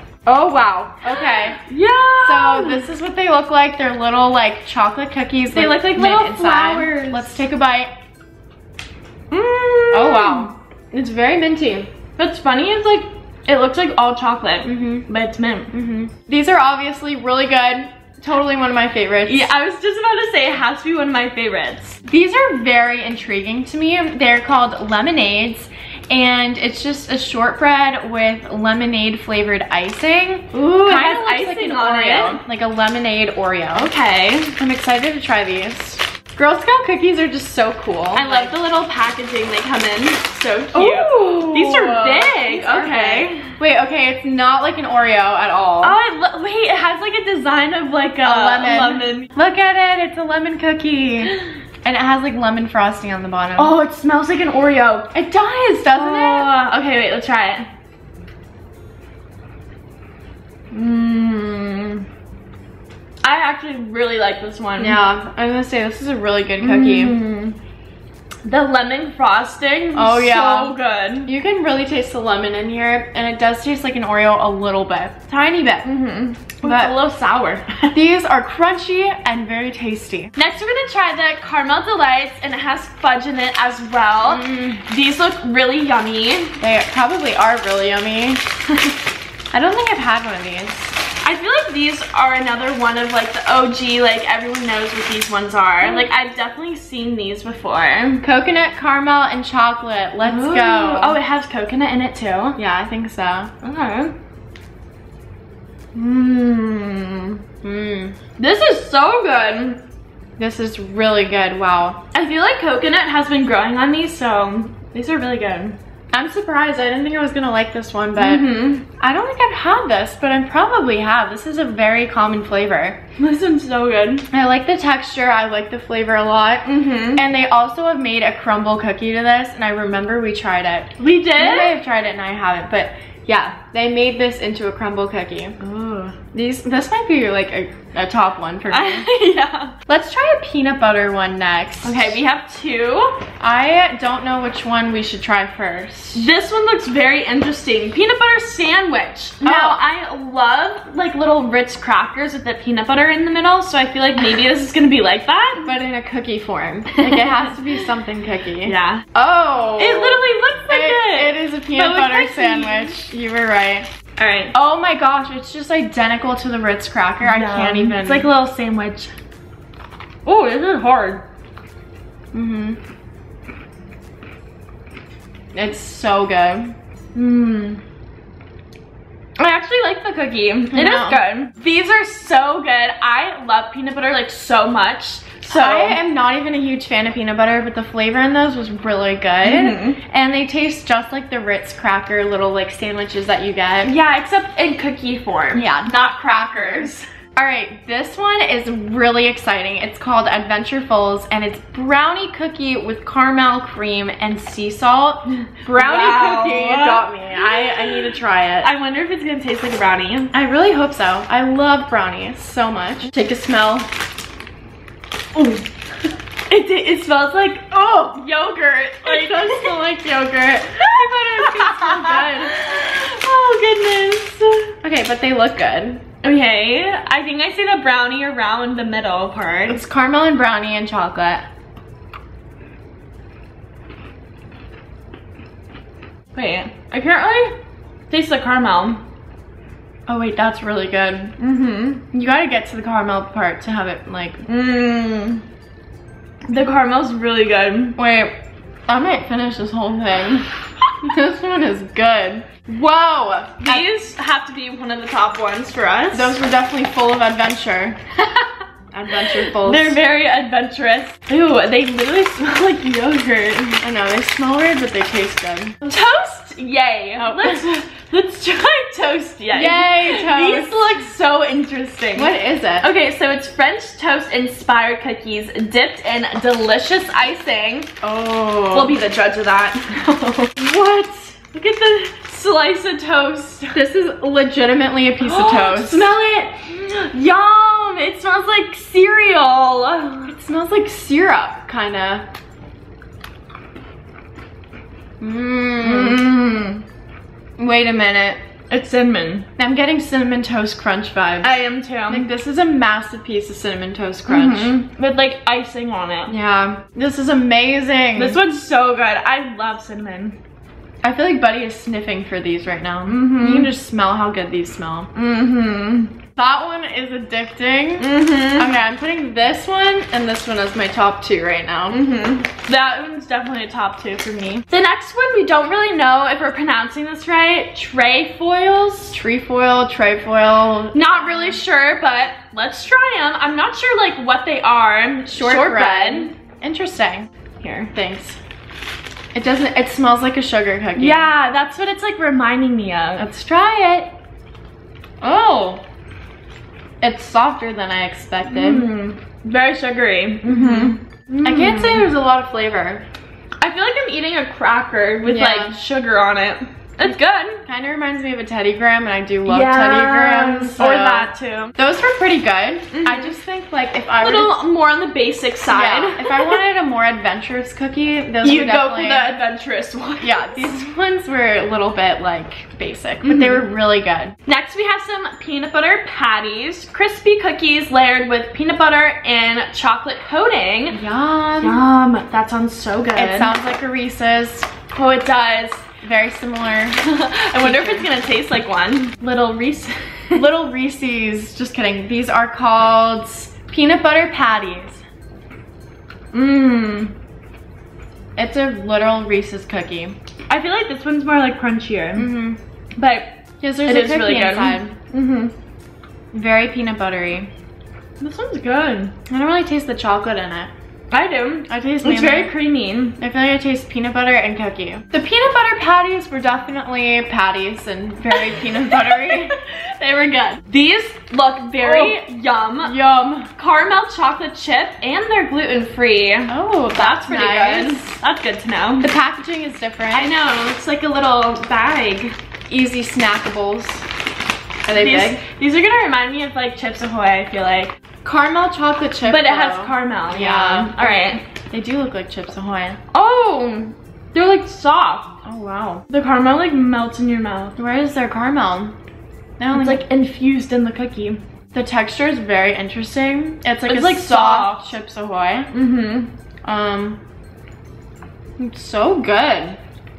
Oh wow, okay. Yeah. So this is what they look like. They're little like chocolate cookies. They look like little inside. flowers. Let's take a bite. Mm. Oh wow. It's very minty. What's funny is like, it looks like all chocolate, mm -hmm. but it's mint. Mm -hmm. These are obviously really good. Totally one of my favorites. Yeah, I was just about to say it has to be one of my favorites. These are very intriguing to me. They're called lemonades and it's just a shortbread with lemonade flavored icing. Ooh, kind of looks like an Oreo, it. like a lemonade Oreo. Okay. I'm excited to try these. Girl Scout cookies are just so cool. I love the little packaging they come in. So cute. Ooh, These are big. These okay. Are Wait, okay, it's not like an Oreo at all. Oh, wait, it has like a design of like a, a lemon. lemon. Look at it, it's a lemon cookie. And it has like lemon frosting on the bottom. Oh, it smells like an Oreo. It does, doesn't oh. it? Okay, wait, let's try it. Mmm. I actually really like this one. Yeah, I'm gonna say this is a really good cookie. Mm. The lemon frosting, oh yeah, so good. You can really taste the lemon in here, and it does taste like an Oreo a little bit, tiny bit. Mm -hmm. But it's a little sour. these are crunchy and very tasty. Next, we're gonna try the caramel delights, and it has fudge in it as well. Mm. These look really yummy. They probably are really yummy. I don't think I've had one of these. I feel like these are another one of like the OG, like everyone knows what these ones are. Like I've definitely seen these before. Coconut, caramel, and chocolate. Let's Ooh. go. Oh, it has coconut in it too? Yeah, I think so. Okay. Mmm. Mmm. This is so good. This is really good, wow. I feel like coconut has been growing on me, so these are really good. I'm surprised. I didn't think I was gonna like this one, but mm -hmm. I don't think I've had this, but I probably have. This is a very common flavor. This one's so good. I like the texture. I like the flavor a lot. Mm -hmm. And they also have made a crumble cookie to this, and I remember we tried it. We did? You may have tried it and I haven't, but yeah, they made this into a crumble cookie. Ooh. These, this might be like a, a top one for me. yeah. Let's try a peanut butter one next. Okay, we have two. I don't know which one we should try first. This one looks very interesting. Peanut butter sandwich. Oh. Now, I love like little Ritz crackers with the peanut butter in the middle, so I feel like maybe this is gonna be like that. But in a cookie form. Like it has to be something cookie. Yeah. Oh. It literally looks like it. It, it is a peanut butter sandwich. You were right. All right. Oh my gosh, it's just identical to the Ritz cracker. No. I can't even. It's like a little sandwich. Oh, this is hard. Mm-hmm. It's so good. Mmm. I actually like the cookie. It is good. These are so good. I love peanut butter like so much. So I am not even a huge fan of peanut butter, but the flavor in those was really good. Mm -hmm. And they taste just like the Ritz cracker little like sandwiches that you get. Yeah, except in cookie form. Yeah, not crackers. All right, this one is really exciting. It's called Adventure Adventurefuls and it's brownie cookie with caramel cream and sea salt. Brownie wow. cookie, you got me. I, I need to try it. I wonder if it's gonna taste like a brownie. I really hope so. I love brownies so much. Take a smell. It, it smells like, oh, yogurt. Like, it does smell like yogurt. I thought it was so good. Oh, goodness. Okay, but they look good. Okay, I think I see the brownie around the middle part. It's caramel and brownie and chocolate. Wait, I can't really taste the caramel. Oh wait, that's really good. Mm-hmm. You gotta get to the caramel part to have it like... Mmm. The caramel's really good. Wait, I might finish this whole thing. this one is good. Whoa. These have to be one of the top ones for us. Those were definitely full of adventure. Adventurefuls. They're very adventurous. Ooh, they literally smell like yogurt. I know, they smell weird, but they taste good. Toast, yay. Oh. Let's, let's try toast, yay. Yay, toast. These look so interesting. What is it? Okay, so it's French toast inspired cookies dipped in delicious icing. Oh. We'll be the judge of that. what? Look at the slice of toast. This is legitimately a piece of oh, toast. Smell it. Yum. It smells like cereal. It smells like syrup, kinda. Mmm. Wait a minute. It's cinnamon. I'm getting cinnamon toast crunch vibes. I am too. like this is a massive piece of cinnamon toast crunch. Mhm. With like icing on it. Yeah, this is amazing. This one's so good. I love cinnamon. I feel like Buddy is sniffing for these right now. Mhm. You can just smell how good these smell. Mm-hmm. That one is addicting. Mm-hmm. Okay, I'm putting this one and this one as my top two right now. Mm-hmm. That one's definitely a top two for me. The next one, we don't really know if we're pronouncing this right. Trefoils. Trefoil, trefoil, Not really sure, but let's try them. I'm not sure like what they are. shortbread. Interesting. Here. Thanks. It doesn't, it smells like a sugar cookie. Yeah, that's what it's like reminding me of. Let's try it. Oh. It's softer than I expected. Mm, very sugary. Mm-hmm. I can't say there's a lot of flavor. I feel like I'm eating a cracker with Yeah. like sugar on it. It's good. Kind of reminds me of a Teddy Graham, and I do love Teddy Grahams. so- Or that too. Those were pretty good. I mm-hmm. just think like if I A were to- little more on the basic side. yeah, if I wanted a more adventurous cookie, those you go for the adventurous one. yeah. These ones were a little bit like basic, but they were mm-hmm. really good. Next, we have some peanut butter patties, crispy cookies layered with peanut butter and chocolate coating. Yum. Yum, that sounds so good. It sounds like a Reese's. oh, it does. Very similar. I wonder if it's gonna taste like one. Little Reese. Little Reese's. Just kidding. These are called peanut butter patties. Mmm. It's a literal Reese's cookie. I feel like this one's more like crunchier, Mm-hmm. but Yes, there's It a is cookie really good. inside. mm-hmm. Very peanut buttery. this one's good. I don't really taste the chocolate in it. I do. I taste It's very creamy. I feel like I taste peanut butter and cookie. The peanut butter patties were definitely patties and very peanut buttery. they were good. These look very oh. yum. Yum. Caramel chocolate chip and they're gluten free. Oh, That's pretty nice. good. That's good to know. The packaging is different. I know, it's like a little bag. Easy snackables. Are they These, big? these are gonna remind me of like Chips Ahoy, I feel like. Caramel chocolate chip. But it has caramel, Yeah. yeah. Alright. They do look like Chips Ahoy. Oh, they're like soft. Oh wow. The caramel like melts in your mouth. Where is their caramel? No, It's like infused in the cookie. the texture is very interesting. It's like It's a like soft, soft. Chips Ahoy. Mm-hmm. Um, it's so good.